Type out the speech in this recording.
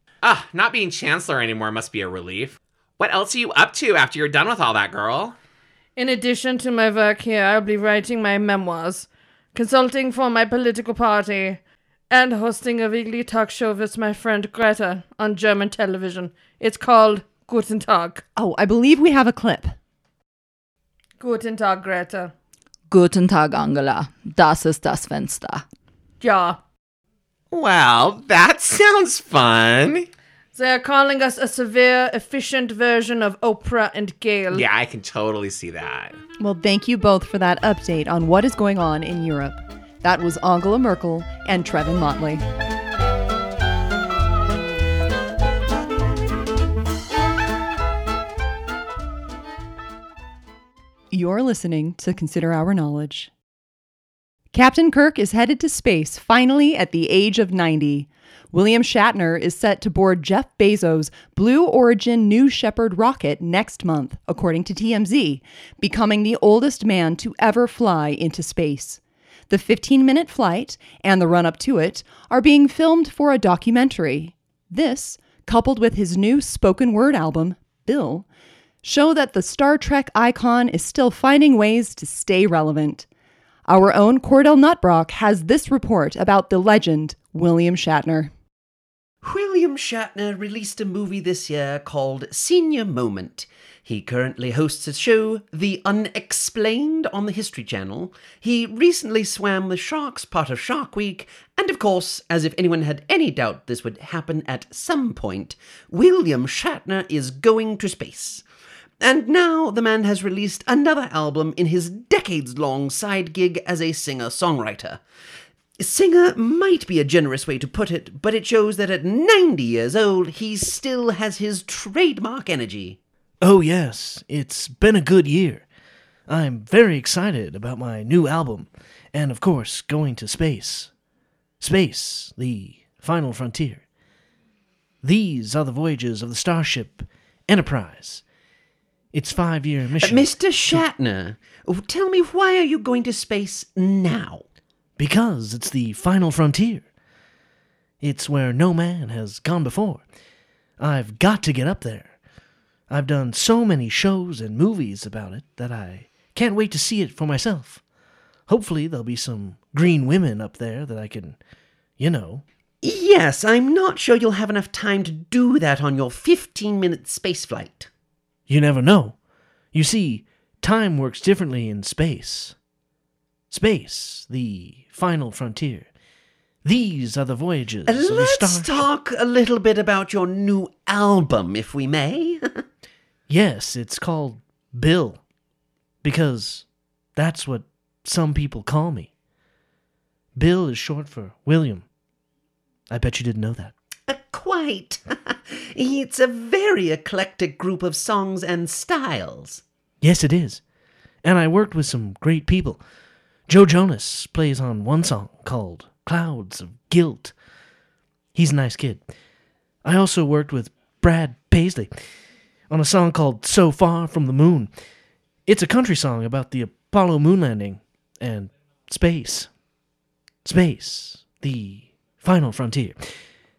ah, not being chancellor anymore must be a relief. What else are you up to after you're done with all that, girl? In addition to my work here, I'll be writing my memoirs, consulting for my political party, and hosting a weekly talk show with my friend Greta on German television. It's called Guten Tag. Oh, I believe we have a clip. Guten Tag, Greta. Guten Tag, Angela. Das ist das Fenster. Ja. Well, that sounds fun. They're calling us a severe, efficient version of Oprah and Gayle. Yeah, I can totally see that. Well, thank you both for that update on what is going on in Europe. That was Angela Merkel and Trevin Motley. You're listening to Consider Our Knowledge. Captain Kirk is headed to space finally at the age of 90. William Shatner is set to board Jeff Bezos' Blue Origin New Shepard rocket next month, according to TMZ, becoming the oldest man to ever fly into space. The 15 minute flight and the run up to it are being filmed for a documentary. This, coupled with his new spoken word album, Bill, show that the Star Trek icon is still finding ways to stay relevant. Our own Cordell Nutbrock has this report about the legend, William Shatner. William Shatner released a movie this year called Senior Moment. He currently hosts a show, The Unexplained, on the History Channel. He recently swam the Sharks part of Shark Week, and of course, as if anyone had any doubt this would happen at some point, William Shatner is going to space. And now the man has released another album in his decades long side gig as a singer songwriter. Singer might be a generous way to put it, but it shows that at 90 years old, he still has his trademark energy. Oh, yes, it's been a good year. I'm very excited about my new album, and of course, going to space. Space, the final frontier. These are the voyages of the starship Enterprise. Its five year Uh, mission. Mr. Shatner, tell me why are you going to space now? Because it's the final frontier. It's where no man has gone before. I've got to get up there. I've done so many shows and movies about it that I can't wait to see it for myself. Hopefully, there'll be some green women up there that I can, you know. Yes, I'm not sure you'll have enough time to do that on your 15 minute space flight. You never know. You see, time works differently in space. Space, the final frontier. These are the voyages Uh, Let's star. talk a little bit about your new album, if we may. Yes, it's called Bill. Because that's what some people call me. Bill is short for William. I bet you didn't know that. Quite. it's a very eclectic group of songs and styles. Yes, it is. And I worked with some great people. Joe Jonas plays on one song called Clouds of Guilt. He's a nice kid. I also worked with Brad Paisley on a song called So Far from the Moon. It's a country song about the Apollo moon landing and space. Space, the final frontier.